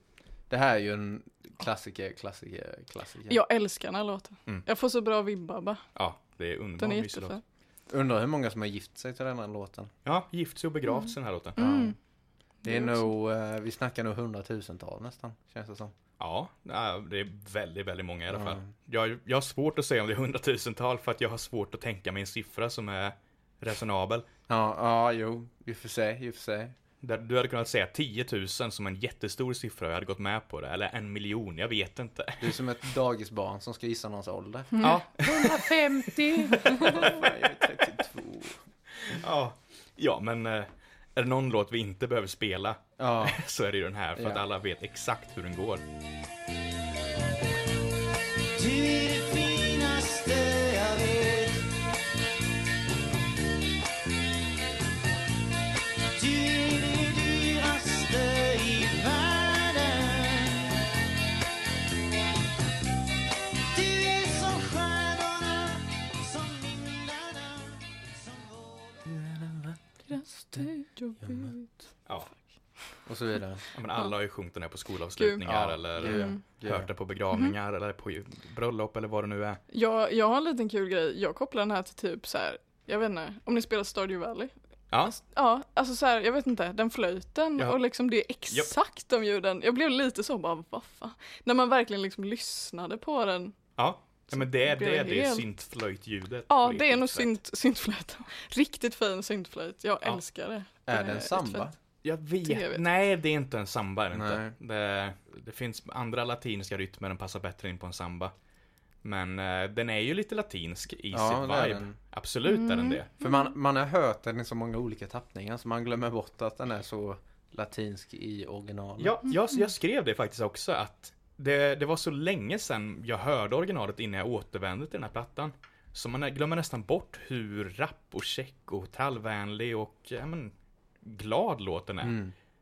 Det här är ju en klassiker, klassiker, klassiker. Jag älskar den här låten. Mm. Jag får så bra vibbar bara. Ja, det är underbart. Den är mysig låt. jättefin. Undrar hur många som har gift sig till den här låten. Ja, gift sig och begravts i den här låten. Mm. Det är Det också. nog, eh, vi snackar nog hundratusental nästan, känns det som. Ja, nej, det är väldigt, väldigt många i alla fall. Mm. Jag, jag har svårt att säga om det är hundratusental för att jag har svårt att tänka mig en siffra som är resonabel. Ja, ja, jo, i och för sig, i och för sig. Där du hade kunnat säga 10 000 som en jättestor siffra och jag hade gått med på det. Eller en miljon, jag vet inte. Du är som ett dagisbarn som ska gissa någons ålder. Mm. Ja, 150! Fan, jag är 32. ja. ja, men eh, är det någon låt vi inte behöver spela Ja, så är det ju den här. För att Ja. alla vet exakt hur den går. Du är det finaste jag vet. Du är det dyraste i världen. Du är som stjärnorna som Jag vet. Ja. Och så vidare. Ja, men alla har ju sjungit den här på skolavslutningar Ja, eller det gör jag. Mm. Det gör jag. hört det på begravningar Mhm. eller på ju- bröllop eller vad det nu är. Jag, jag har en liten kul grej. Jag kopplar den här till typ så här. Jag vet inte, om ni spelar Stardew Valley? Ja, Ja, alltså så här, jag vet inte, den flöjten Ja. och liksom det är exakt de ljuden. Jag blev lite så bara, vad fan? När man verkligen liksom lyssnade på den. ja. ja men det, är- Blir det är det det helt- syntflöjtljudet. Ja, på det är nog riktigt sätt. synt, syntflöjten. Riktigt fin syntflöjt, jag Ja. älskar det. Är är det en ett samba? fett- Jag vet. Jag vet. Nej, det är inte en samba. Är det, Nej. inte. Det, det finns andra latinska rytmer som passar bättre in på en samba. Men eh, den är ju lite latinsk i Ja, sitt det är vibe. den. Absolut är Mm. den det. För man, man har hört den i så många olika tappningar så man glömmer bort att den är så latinsk i originalet. Ja, jag, Mm. jag skrev det faktiskt också att det, det var så länge sedan jag hörde originalet innan jag återvände till den här plattan. Så man glömmer nästan bort hur rapp och check och trallvänlig och ja, men, glad låten är. Mm.